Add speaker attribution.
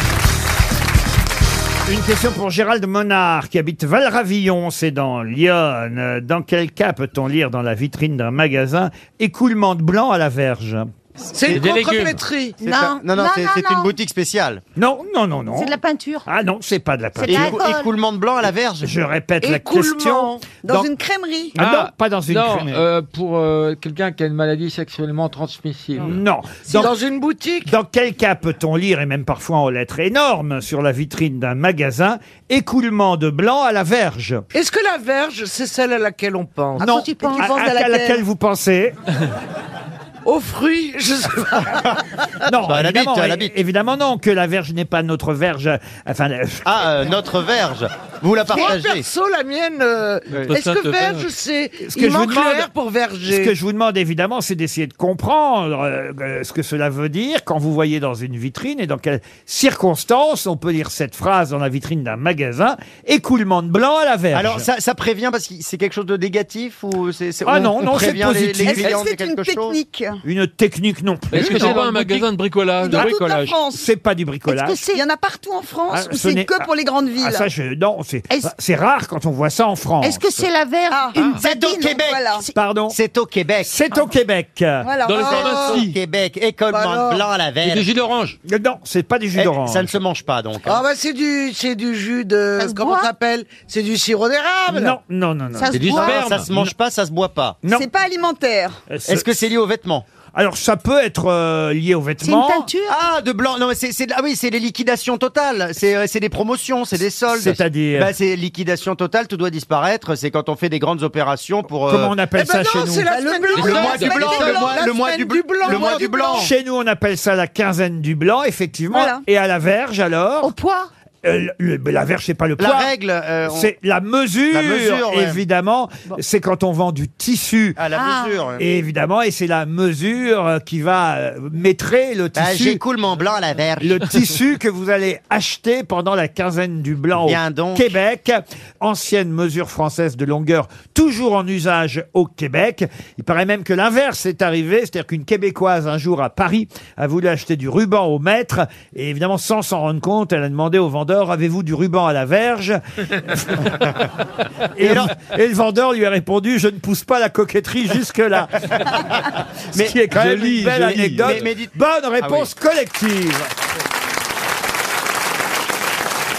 Speaker 1: Une question pour Gérald Monard qui habite Valravillon, c'est dans l'Yonne. Euh, Dans quel cas peut-on lire dans la vitrine d'un magasin écoulement de blanc à la verge
Speaker 2: C'est une Des légumes. contreflétrie.
Speaker 3: C'est un- non, non, c'est- c'est une boutique spéciale.
Speaker 1: Non, non, non, non.
Speaker 4: C'est de la peinture.
Speaker 1: Ah non, c'est pas de la
Speaker 4: C'est de
Speaker 1: peinture.
Speaker 4: l'alcool.
Speaker 3: Écoulement de blanc à la verge.
Speaker 1: Je répète la
Speaker 5: Écoulement.
Speaker 1: question.
Speaker 5: Dans une crèmerie.
Speaker 1: Ah non, pas dans une
Speaker 6: non,
Speaker 1: crèmerie.
Speaker 6: euh, pour euh, quelqu'un qui a une maladie sexuellement transmissible.
Speaker 1: Non.
Speaker 6: C'est dans
Speaker 1: une boutique. Dans quel cas peut-on lire, et même parfois en lettres énormes, sur la vitrine d'un magasin, écoulement de blanc à la verge
Speaker 2: Est-ce que la verge, c'est celle à laquelle on pense
Speaker 1: Non. À- à- à laquelle vous pensez
Speaker 2: Aux fruits, je sais pas.
Speaker 1: Non,
Speaker 3: Bah, elle
Speaker 1: évidemment,
Speaker 3: habite, elle
Speaker 1: é-
Speaker 3: habite.
Speaker 1: évidemment non, que la verge n'est pas notre verge. euh, Enfin, euh,
Speaker 3: Ah, euh, notre verge. Vous la
Speaker 2: Moi,
Speaker 3: partagez.
Speaker 2: perso, la mienne, euh,
Speaker 1: Oui.
Speaker 2: est-ce que
Speaker 1: Sainte
Speaker 2: verge,
Speaker 1: Verge.
Speaker 2: c'est...
Speaker 1: euh, ce que
Speaker 2: Il
Speaker 1: je vous
Speaker 2: manque le
Speaker 1: demande,
Speaker 2: R pour verger.
Speaker 1: ce que je vous demande évidemment, c'est d'essayer de comprendre euh, euh, ce que cela veut dire quand vous voyez dans une vitrine et dans quelles circonstances on peut lire cette phrase dans la vitrine d'un magasin. Écoulement de blanc à la verge.
Speaker 3: Alors, ça, ça prévient parce que c'est quelque chose de négatif ou c'est c'est-
Speaker 1: Ah
Speaker 3: on-
Speaker 1: non,
Speaker 3: on
Speaker 1: non, c'est
Speaker 3: prévient les-
Speaker 1: positif.
Speaker 3: les
Speaker 1: Est-ce que
Speaker 3: clients de
Speaker 1: c'est
Speaker 3: quelque chose
Speaker 1: Une technique non plus.
Speaker 7: Est-ce que c'est pas un magasin de bricolage
Speaker 5: Dans toute la France.
Speaker 1: C'est pas du
Speaker 5: Est-ce
Speaker 1: bricolage.
Speaker 5: que c'est- Il y en a partout en
Speaker 1: Ah,
Speaker 5: France ou
Speaker 1: ce
Speaker 5: c'est
Speaker 1: n'est-
Speaker 5: que pour les grandes villes
Speaker 1: Ah, ça, je- non, c'est
Speaker 5: Est-ce-
Speaker 1: c'est rare quand on voit ça en France.
Speaker 4: Est-ce que c'est la verge
Speaker 5: Ah.
Speaker 4: une
Speaker 3: Ah, C'est au Québec.
Speaker 1: Pardon
Speaker 3: C'est au Québec.
Speaker 1: C'est au Québec.
Speaker 3: Voilà.
Speaker 5: Oh,
Speaker 3: Dans les pharmacies. Au Québec, écolement Bah alors. blanc à la verge. Et du jus
Speaker 6: d'orange
Speaker 1: Euh, Non, c'est pas du jus
Speaker 3: Eh,
Speaker 1: d'orange.
Speaker 3: Ça ne se mange pas donc.
Speaker 2: Ah bah c'est du, c'est du jus de... comment ça s'appelle C'est du sirop
Speaker 5: Ah,
Speaker 2: d'érable
Speaker 1: Non, non, non, non.
Speaker 3: C'est du sperme. Ça se mange pas, ça se boit pas.
Speaker 5: C'est pas alimentaire.
Speaker 1: Euh,
Speaker 3: Est-ce que c'est lié aux vêtements
Speaker 1: Alors ça peut être euh, lié aux vêtements.
Speaker 3: Ah, de blanc. Non, mais c'est, c'est de- ah oui, c'est les liquidations totales. C'est, euh, c'est des promotions, c'est des soldes.
Speaker 1: C'est-à-dire
Speaker 3: Bah, c'est liquidation totale, tout doit disparaître. C'est quand on fait des grandes opérations pour. euh,
Speaker 1: Comment on appelle Eh ben ça non, chez nous c'est la
Speaker 3: Bah,
Speaker 1: semaine
Speaker 3: Le
Speaker 1: du blanc,
Speaker 3: mois
Speaker 1: la
Speaker 3: du
Speaker 1: semaine
Speaker 3: blanc,
Speaker 1: du
Speaker 3: le
Speaker 1: blanc,
Speaker 3: mois-
Speaker 1: la
Speaker 3: le mois
Speaker 1: semaine
Speaker 3: du
Speaker 1: du
Speaker 3: blanc, le mois du blanc.
Speaker 1: Chez nous, on appelle ça la quinzaine du blanc, effectivement.
Speaker 3: Voilà.
Speaker 1: Et à la verge, alors Au
Speaker 4: poids
Speaker 1: la verge, c'est pas le
Speaker 3: La
Speaker 1: poids.
Speaker 3: règle, euh, on-
Speaker 1: c'est la mesure.
Speaker 3: La mesure, ouais.
Speaker 1: Évidemment, c'est quand on vend du tissu.
Speaker 3: À la Ah. mesure, ouais.
Speaker 1: Et évidemment, et c'est la mesure euh, qui va euh, maîtrer le
Speaker 3: Bah,
Speaker 1: tissu.
Speaker 3: j'écoule mon blanc à la verge.
Speaker 1: Le tissu que vous allez acheter pendant la quinzaine du blanc au Québec. Ancienne mesure française de longueur, toujours en usage au Québec. Il paraît même que l'inverse est arrivé, c'est-à-dire qu'une Québécoise, un jour à Paris, a voulu acheter du ruban au mètre. Et évidemment, sans s'en rendre compte, elle a demandé au vendeur, avez-vous du ruban à la verge et, le- et le vendeur lui a répondu, je ne pousse pas la coquetterie jusque-là. Mais, Ce qui est quand même
Speaker 3: Joli,
Speaker 1: une belle
Speaker 3: joli.
Speaker 1: anecdote.
Speaker 3: Mais- mais dites-
Speaker 1: Bonne réponse collective.